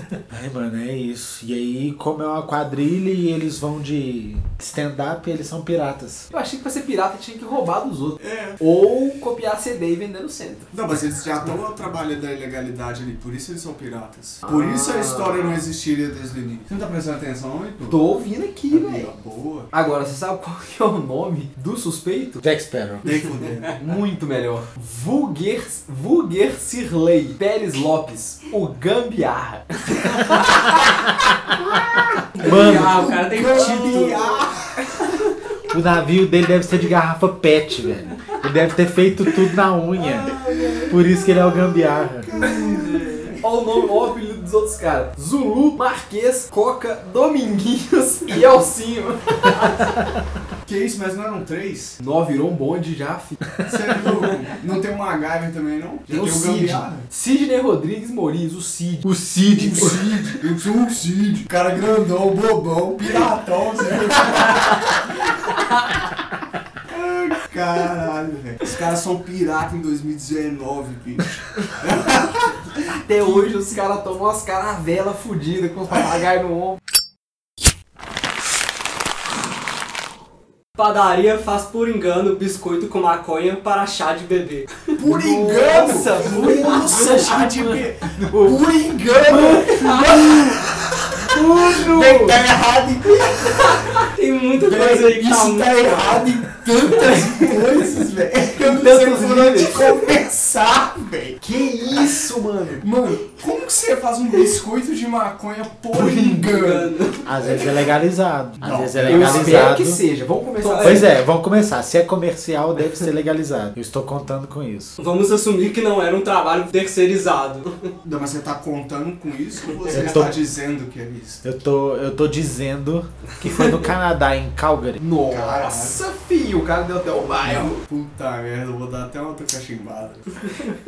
Ai, mano, é isso. E aí, como é uma quadrilha e eles vão de stand-up, eles são piratas. Eu achei que pra ser pirata tinha que roubar dos outros. É. Ou copiar CD e vender no centro. Não, mas eles já estão trabalhando da ilegalidade ali, por isso eles são piratas. Por isso a história não existiria desde o início. Você não tá prestando atenção, hein, tu? Tô ouvindo aqui, Aí, velho. ó, Boa. Agora, você sabe qual que é o nome do suspeito? Jack Sparrow. Nem fudendo. Muito melhor. Vulguer, Vulguer Sirley Pérez Lopes, o Gambiarra. Ah, Mano, o cara tem título. o navio dele deve ser de garrafa pet, velho. Ele deve ter feito tudo na unha. Por isso que ele é o gambiarra. Olha o nome, olha o apelido dos outros caras. Zulu, Marquês, Coca, Dominguinhos e Elcinho. Que isso, mas não eram três? Nó virou um bonde já, fi. Sério, não tem um MacGyver também, não? Já Tem o um Cid. gambiarra? Sidney Rodrigues Moriz, o Cid. O Cid. O Cid, eu sou um o Cid, cara grandão, bobão, piratão, Zé. Ai, Caralho, velho. Os caras são pirata em 2019, bicho. Até hoje os caras tomam umas caravelas fodidas com os papagaios no ombro. Padaria faz por engano biscoito com maconha para chá de bebê. Por engano! Nossa, por muito engano, bom, Cid, mano. be- Por engano! Tem que tá errado em Tem muita coisa aí que tá Isso tá muito- errado em tantas coisas, velho. Eu não sei tantos por onde níveis. começar, velho. Que isso, mano? Mano, como que você faz um biscoito de maconha por engano? Às vezes é legalizado. Às Não, vezes é Eu espero legalizado. que seja. Vamos começar Pois é, vamos começar. Se é comercial, deve ser legalizado. Eu estou contando com isso. Vamos assumir que não era um trabalho terceirizado. Não, mas você tá contando com isso ou você Eu tô- tá dizendo que é isso? Eu tô, eu tô dizendo que foi no Canadá, em Calgary. Nossa, filho, o cara deu até o bairro. Puta merda, eu vou dar até outra cachimbada.